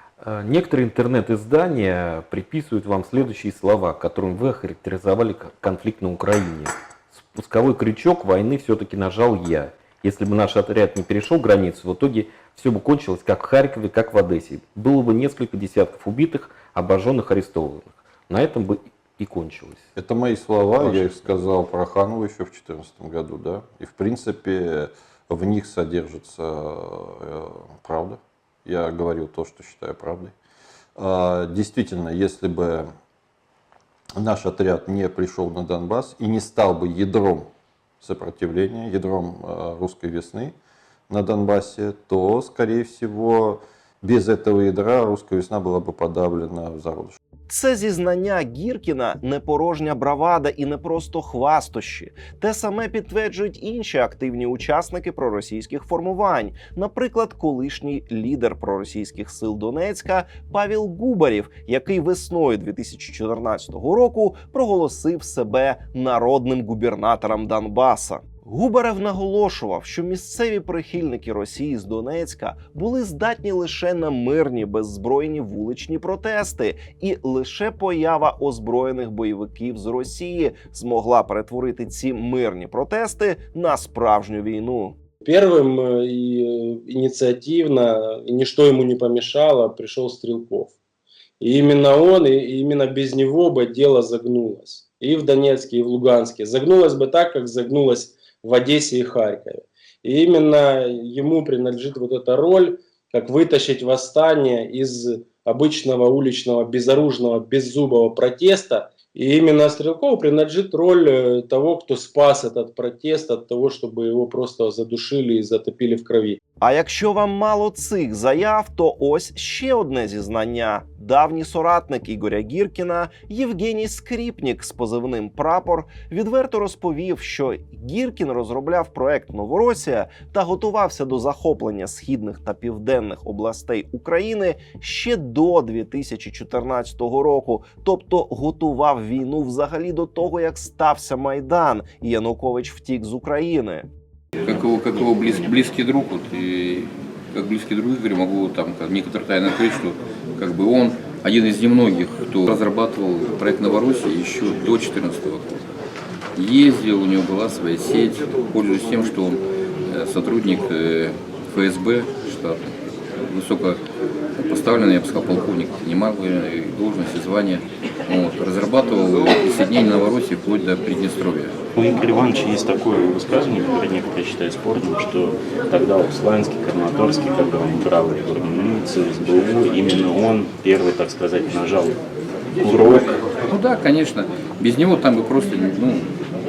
Е, некоторые интернет-издания приписывают вам следующие слова, которым вы охарактеризовали конфликт на Украине. Спусковой крючок войны все-таки нажал я. Если бы наш отряд не перешел границу, в итоге все бы кончилось как в Харькове, как в Одессе. Было бы несколько десятков убитых, обожженных, арестованных. На этом бы и кончилось. Это мои слова, Ваши. я их сказал Пороханову еще в 2014 году, да. И в принципе в них содержится э, правда. Я говорил то, что считаю правдой. А, Действительно, если бы наш отряд не пришел на Донбасс и не стал бы ядром сопротивления, ядром э, русской весны на Донбассе, то, скорее всего, без этого ядра русская весна была бы подавлена в зародыше. Це зізнання Гіркіна не порожня бравада і не просто хвастощі. Те саме підтверджують інші активні учасники проросійських формувань, наприклад, колишній лідер проросійських сил Донецька Павел Губарів, який весною 2014 року проголосив себе народним губернатором Донбаса. Губарев наголошував, що місцеві прихильники Росії з Донецька були здатні лише на мирні беззбройні вуличні протести, і лише поява озброєних бойовиків з Росії змогла перетворити ці мирні протести на справжню війну. Первим э, и э, инициативно, и ничто ему не помешало, Прийшов стрілков И именно он, и именно без нього бы дело загнулось. И в Донецькій і в Луганській. Загнулось би так, як загнулось в Одессе и Харькове. И именно ему принадлежит вот эта роль, как вытащить восстание из обычного уличного, безоружного, беззубого протеста. И именно Стрелкову принадлежит роль э, того, кто спас этот протест от того, чтобы его просто задушили и затопили в крові. А якщо вам мало цих заяв, то ось ще одне зізнання: давній соратник Ігоря Гіркіна Євгеній Скріпнік з позивним прапор відверто розповів, що Гіркін розробляв проект Новоросія та готувався до захоплення східних та південних областей України ще до 2014 року, тобто готував війну взагалі до того, як стався майдан, і Янукович втік з України. Як його, як його близ, близький друг, от, і, як близький друг Ігоря, можу там некоторі тайни відкрити, що как бы он один из немногих, кто разрабатывал проект Новороссия еще до 2014 года. Ездил, у него была своя сеть, пользуясь тем, что он э, сотрудник э, ФСБ штата. Высоко поставленный, я бы сказал, полковник, немалые должности, звания. Вот, разрабатывал присоединение Новороссии вплоть до Приднестровья. У Игоря Ивановича есть такое высказывание, которое некоторые считают спорным, что тогда в Славянске, Карматорске, когда он брал границы, СБУ, именно он первый, так сказать, нажал курок. Ну да, конечно. Без него там бы просто, ну,